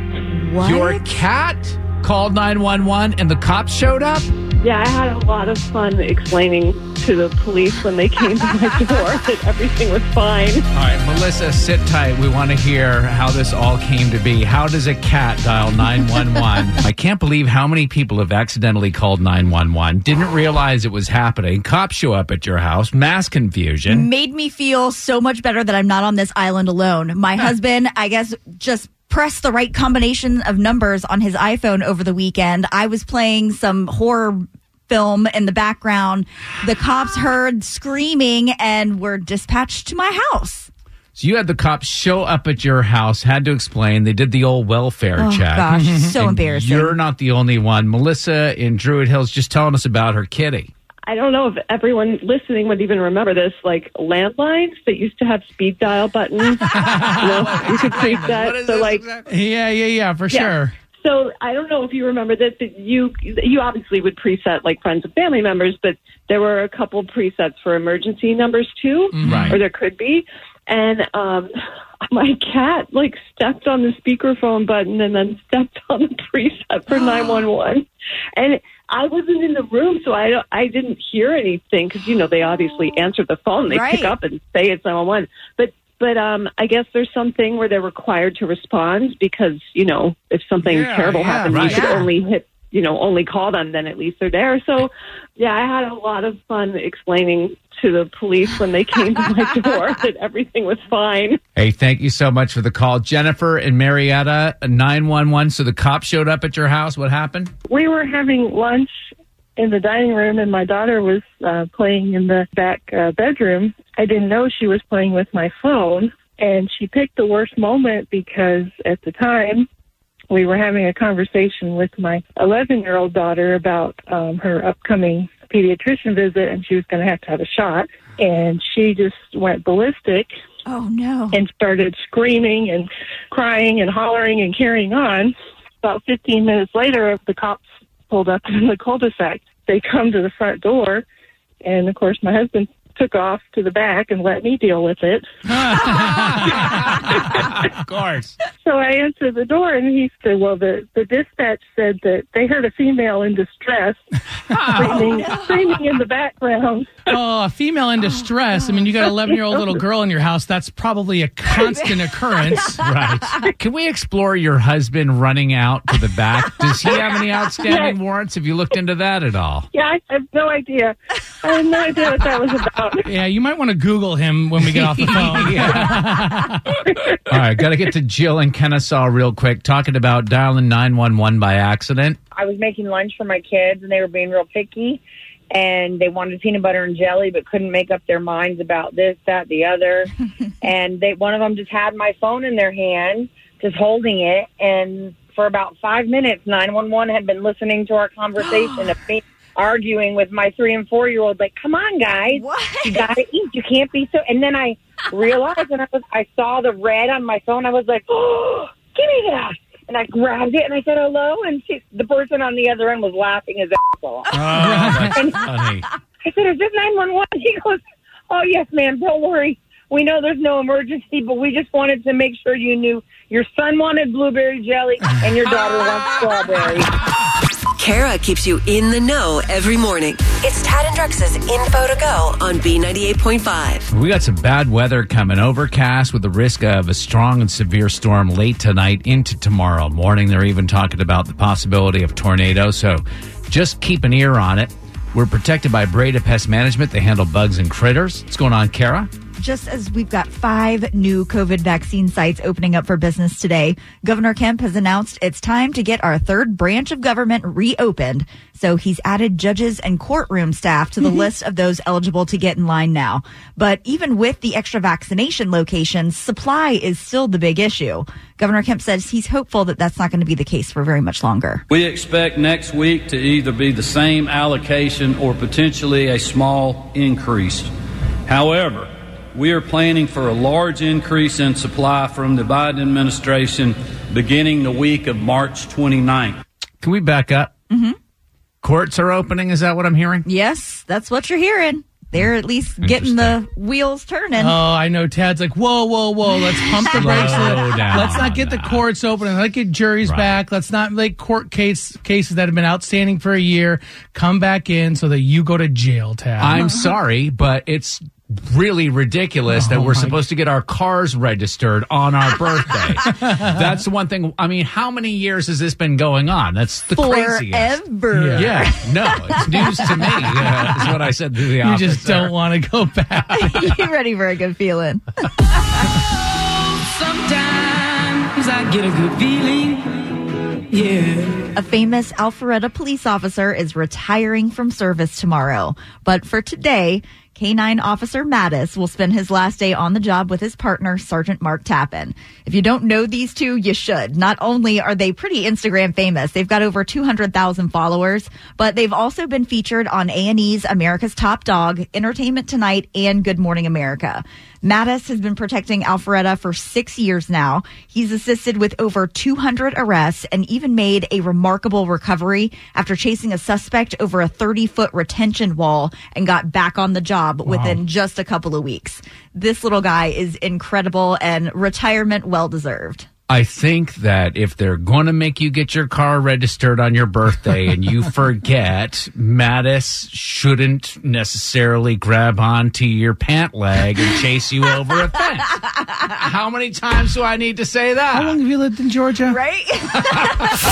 What? Your cat called 911 and the cops showed up? Yeah, I had a lot of fun explaining to the police when they came to my door that everything was fine. All right, Melissa, sit tight. We want to hear how this all came to be. How does a cat dial 911? I can't believe how many people have accidentally called 911, didn't realize it was happening. Cops show up at your house, mass confusion. made me feel so much better that I'm not on this island alone. My husband, I guess, just pressed the right combination of numbers on his iPhone over the weekend. I was playing some horror film in the background. The cops heard screaming and were dispatched to my house. So you had the cops show up at your house, had to explain. They did the old welfare Oh check. gosh, so And embarrassing. You're not the only one. Melissa in Druid Hills just telling us about her kitty. I don't know if everyone listening would even remember this, like landlines that used to have speed dial buttons. you, know, you could save that. So, like, Yeah, yeah, yeah, for sure. so I don't know if you remember that, that you you obviously would preset like friends and family members, but there were a couple presets for emergency numbers too, Mm-hmm. Right. or there could be. and um, my cat like stepped on the speakerphone button and then stepped on the preset for nine one one, and I wasn't in the room, so I don't- I didn't hear anything because you know they obviously answer the phone, they Right. pick up and say it's nine one one, but. But um, I guess there's something where they're required to respond because you know if something Yeah, terrible yeah, happens, right. you should Yeah. only hit you know only call them. Then at least they're there. So yeah, I had a lot of fun explaining to the police when they came to my door that everything was fine. Hey, thank you so much for the call. Jennifer and Marietta, 911. So the cop showed up at your house. What happened? we were having lunch in the dining room and my daughter was uh, playing in the back uh, bedroom i didn't know she was playing with my phone and she picked the worst moment because at the time we were having a conversation with my 11 year old daughter about um, her upcoming pediatrician visit and she was going to have to have a shot and she just went ballistic Oh no. and started screaming and crying and hollering and carrying on. About 15 minutes later, the cops pulled up in the cul-de-sac. They come to the front door, and of course, my husband took off to the back and let me deal with it. Of course. So I answered the door, and he said, "Well, the the dispatch said that they heard a female in distress screaming, screaming in the background." Oh, a female in distress. I mean, you got an 11 year old little girl in your house. That's probably a constant occurrence. Right. Can we explore your husband running out to the back? Does he have any outstanding warrants? Have you looked into that at all? Yeah, I have no idea. I have no idea what that was about. Yeah, you might want to Google him when we get off the phone. All right, got to get to Jill and Kennesaw real quick, talking about dialing 911 by accident. I was making lunch for my kids, and they were being real picky, and they wanted peanut butter and jelly, but couldn't make up their minds about this, that, the other. and they, one of them just had my phone in their hand, just holding it, and for about five minutes, nine one one had been listening to our conversation of me arguing with my three and four year old, like, "Come on, guys, you gotta eat. You can't be so." And then I realized, and I was, I saw the red on my phone. I was like, "Oh, give me that." And I grabbed it and I said hello, and she, the person on the other end was laughing his ass off. that's funny. I said, "Is this nine one one?" He goes, "Oh yes, ma'am. Don't worry. We know there's no emergency, but we just wanted to make sure you knew your son wanted blueberry jelly and your daughter wants strawberry." Kara keeps you in the know every morning. It's Tad and Drex's Info to Go on B98.5. We got some bad weather coming overcast with the risk of a strong and severe storm late tonight into tomorrow morning. They're even talking about the possibility of tornadoes. So just keep an ear on it. We're protected by Breda Pest Management. They handle bugs and critters. What's going on, Kara? Just as we've got five new COVID vaccine sites opening up for business today, Governor Kemp has announced it's time to get our third branch of government reopened. So he's added judges and courtroom staff to the list of those eligible to get in line now. But even with the extra vaccination locations, supply is still the big issue. Governor Kemp says he's hopeful that that's not going to be the case for very much longer. We expect next week to either be the same allocation or potentially a small increase. However, we are planning for a large increase in supply from the Biden administration beginning the week of March 29th. Can we back up? Mm-hmm. Courts are opening. Is that what I'm hearing? Yes, that's what you're hearing. They're at least getting the wheels turning. Oh, I know. Tad's like, whoa, whoa, whoa. Let's pump the Slow brakes. a little. down. Let's not get the courts open. Let's not get juries back. Let's not make court case cases that have been outstanding for a year come back in so that you go to jail, Tad. I'm sorry, but it's really ridiculous Oh that we're supposed to get our cars registered on our birthday. That's the one thing. I mean, how many years has this been going on? That's the craziest. Forever. Yeah. no, it's news to me. Yeah, is what I said to the You officer. just don't want to go back. you ready for a good feeling? Sometimes I get a good feeling. Yeah. A famous Alpharetta police officer is retiring from service tomorrow. But for today, K9 Officer Mattis will spend his last day on the job with his partner, Sergeant Mark Tappan. If you don't know these two, you should. Not only are they pretty Instagram famous, they've got over 200,000 followers, but they've also been featured on A&E's America's Top Dog, Entertainment Tonight, and Good Morning America. Mattis has been protecting Alpharetta for six years now. He's assisted with over 200 arrests and even made a remarkable recovery after chasing a suspect over a 30 foot retention wall and got back on the job within just a couple of weeks. This little guy is incredible and retirement well deserved. I think that if they're going to make you get your car registered on your birthday and you forget, Mattis shouldn't necessarily grab onto your pant leg and chase you over a fence. How many times do I need to say that? How long have you lived in Georgia? Right?